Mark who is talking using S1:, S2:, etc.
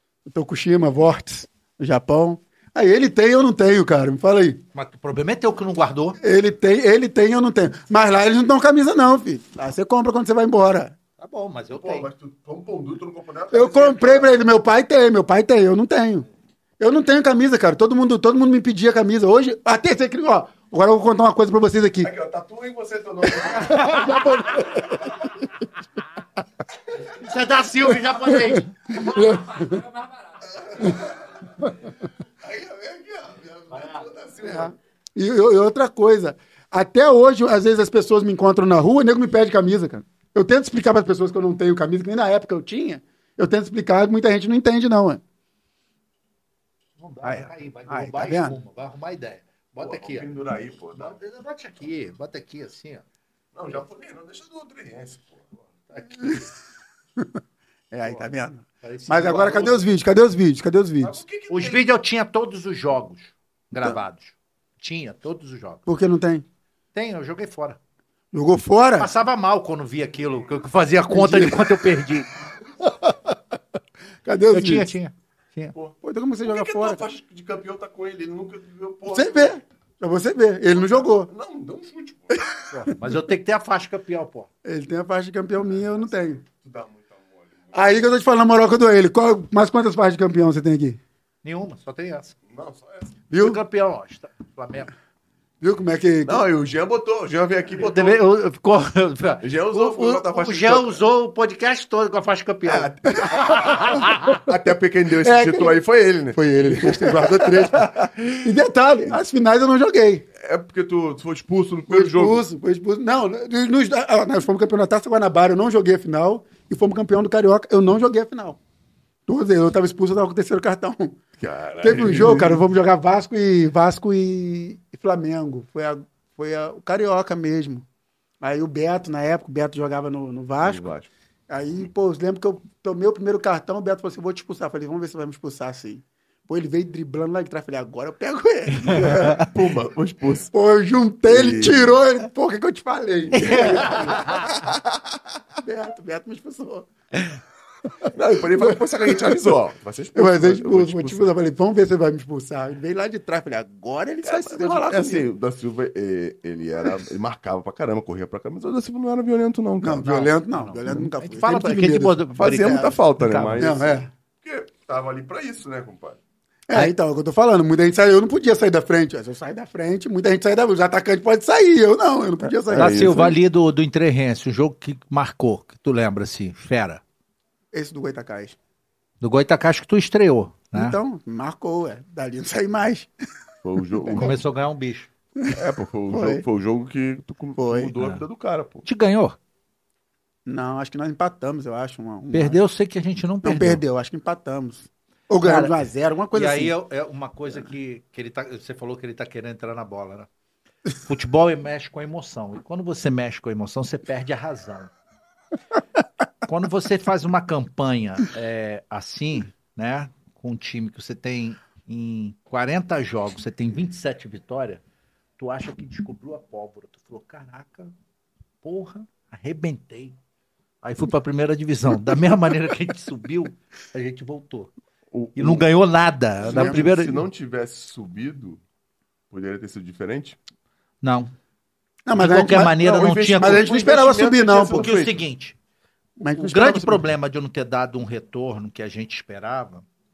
S1: O Tokushima, Vortex, do Japão. Aí ele tem ou não tenho, cara? Me fala aí.
S2: Mas o problema é teu que não guardou.
S1: Ele tem, ele tem ou não tem. Mas lá eles não dão camisa, não, filho. Lá você compra quando você vai embora.
S2: Tá bom, mas eu
S3: Pô,
S2: tenho.
S3: mas tu tu é um pão duro, tu não comprou nada.
S1: Eu comprei pra ele, meu pai tem, meu pai tem, eu não tenho. Eu não tenho camisa, cara. Todo mundo, todo mundo me pedia camisa. Hoje, até você criou, ó. Agora eu vou contar uma coisa pra vocês aqui.
S3: Aqui, ó, tatua em você teu nome.
S2: Isso é da Silvia, japonês.
S3: Aí, ó, vem aqui, ó. minha-
S2: Ah,
S3: minha
S2: é.
S3: da cima.
S1: E, e- e outra coisa, até hoje, às vezes as pessoas me encontram na rua, o nego me pede camisa, cara. Eu tento explicar para as pessoas que eu não tenho camisa, que nem na época eu tinha. Eu tento explicar, muita gente não entende, não, ué.
S2: Não dá,
S1: Aí,
S2: vai cair, vai derrubar
S1: aí, tá
S2: e
S1: vendo?
S2: arruma, vai arrumar ideia. Bota
S3: Pô,
S2: aqui, ó.
S3: Pendura aí, pô. Não,
S2: Bota, bota aqui, bota aqui assim, ó.
S3: não japonês, não deixa do outro iense, pô.
S1: É, aí, tá vendo?
S2: Parece
S1: Mas
S2: um
S1: agora,
S2: barulho.
S1: cadê os vídeos? Cadê os vídeos? Cadê os
S3: Mas
S1: vídeos?
S3: por que que
S2: Os
S3: tem-
S2: vídeos eu tinha todos os jogos gravados. Tinha todos os jogos.
S1: Por que não tem?
S2: Tem, eu joguei fora.
S1: Jogou fora?
S2: Passava mal quando via aquilo, que eu fazia a conta de quanto eu perdi.
S1: Cadê os
S2: Eu tinha,
S1: vídeos?
S2: tinha. tinha.
S1: Pô, então como você
S3: Por
S1: joga
S3: que que a tua
S1: fora?
S3: faixa de campeão tá com ele? Ele nunca viu, pô.
S1: Você vê. Pra você ver. Ele não jogou.
S3: Não, dá um chute, pô.
S2: Pô, Mas eu tenho que ter a faixa campeão, pô.
S1: Ele tem a faixa de campeão minha, eu não tenho.
S3: Tu dá muita mole. mano.
S1: Aí que eu tô te falando a moral que eu dou a ele. Qual, mas quantas faixas de campeão você tem aqui?
S2: Nenhuma, só tem essa.
S3: Não, só essa.
S1: Viu?
S2: Fui campeão, ó. está- Flamengo.
S1: Viu como é que.
S3: Não, e o Jean botou. O Jean veio aqui e
S2: Eu
S3: botou.
S2: deve- eu- eu- ficou-
S3: O Jean usou,
S2: O,
S3: botou a faixa
S2: o
S3: de
S2: Jean
S3: campeão. É,
S2: usou o podcast todo com a faixa campeão. É
S3: Até porque quem deu esse
S1: É,
S3: título aí foi ele, né?
S1: Foi ele, ele fez tem guardou três. E detalhe, as finais eu não joguei.
S3: É porque tu, tu foi expulso no
S1: Foi
S3: primeiro jogo.
S1: expulso, foi expulso. Não, nos- ah, nós fomos campeão da Taça Guanabara, eu não joguei a final. E fomos campeão do Carioca, eu não joguei a final. Todas eles, eu tava expulso, eu tava com o terceiro cartão.
S3: Caralho.
S1: Teve um jogo, cara, vamos jogar Vasco e Vasco e, e Flamengo. Foi, a- foi a- o Carioca mesmo. Aí o Beto, na época, o Beto jogava no, no Vasco. Aí, pô, eu lembro que eu tomei o primeiro cartão, o Beto falou assim, vou te expulsar. Eu falei, vamos ver se vai me expulsar assim. Pô, ele veio driblando lá de trás. Eu Falei, agora eu pego ele.
S3: Puma, foi expulso.
S1: Pô, eu juntei, ele
S3: E-
S1: tirou, ele, pô, o que, que eu te falei? Beto, Beto me expulsou.
S3: Não, eu falei, foi você que a gente avisou. ó, Vai ser
S1: Eu
S3: expulso.
S1: mas eu
S3: eu vou
S1: expulso, vou te expulsar. Eu falei, vamos ver se ele vai me expulsar. Ele veio lá de trás, eu falei, agora ele vai se enrolar
S3: É
S1: comigo.
S3: assim, o da Silva, eh, ele era. Ele marcava pra caramba, corria pra caramba, mas o da Silva não era violento, não,
S1: não,
S3: cara.
S1: violento não, É
S2: não,
S1: violento nunca
S2: A
S1: foi.
S2: gente fala
S1: Sempre
S2: pra
S1: tive
S2: que a gente
S1: medo.
S2: botou-
S3: Fazia muita falta, né?
S2: Tá,
S3: Mas.
S1: Não, é.
S3: Porque tava ali pra isso, né, compadre?
S1: É, então, é o que eu tô falando. Muita gente saiu, eu não podia sair da frente. Se eu sair da frente, muita gente sai da frente. Os atacantes podem sair, eu não, eu não podia sair.
S3: Dá
S2: Da
S3: É
S1: da
S3: isso,
S2: Tá, Silva ali do, do Entrerrense, o jogo que marcou, que tu lembra assim, fera.
S1: Esse do Goitacás.
S2: Do Goitacás que tu estreou, né?
S1: Então, marcou, é. Dali não saí mais.
S3: Foi o jogo.
S2: Começou a ganhar um bicho.
S3: É, pô, foi o,
S1: Foi.
S3: Jogo, foi o jogo que tu com-
S1: Foi. Ah.
S3: mudou a vida do cara, pô.
S2: Te ganhou.
S1: Não, acho que nós empatamos, eu acho. Um, um,
S2: Perdeu, eu sei que a gente não
S1: Não
S2: perdeu.
S1: perdeu. acho que empatamos. Ou ganhamos
S2: Cara,
S1: 1x0, alguma coisa
S2: e
S1: assim.
S2: aí é, é uma coisa que, que ele tá. Você falou que ele tá querendo entrar na bola, né? Futebol é- mexe com a emoção. E quando você mexe com a emoção, você perde a razão. Quando você faz uma campanha é, assim, né? Com um time que você tem em 40 jogos, você tem 27 vitórias, tu acha que descobriu a pólvora. Tu falou, caraca, porra, arrebentei. Aí fui pra primeira divisão. Da mesma maneira que a gente subiu, a gente voltou.
S3: O-
S2: E não ganhou nada.
S3: se
S2: Na
S3: não-
S2: primeira...
S3: Se não tivesse subido, poderia ter sido diferente.
S2: Não.
S1: não, mas
S2: de
S1: a gente-
S2: qualquer
S1: mas-
S2: maneira,
S3: não,
S2: não,
S3: o investi-
S2: tinha
S1: Mas a gente não esperava subir, não, pô.
S2: Porque é o seguinte,
S1: Mas a gente não
S2: o
S1: esperava
S2: um grande
S1: subir.
S2: problema de eu não ter dado um retorno que a gente esperava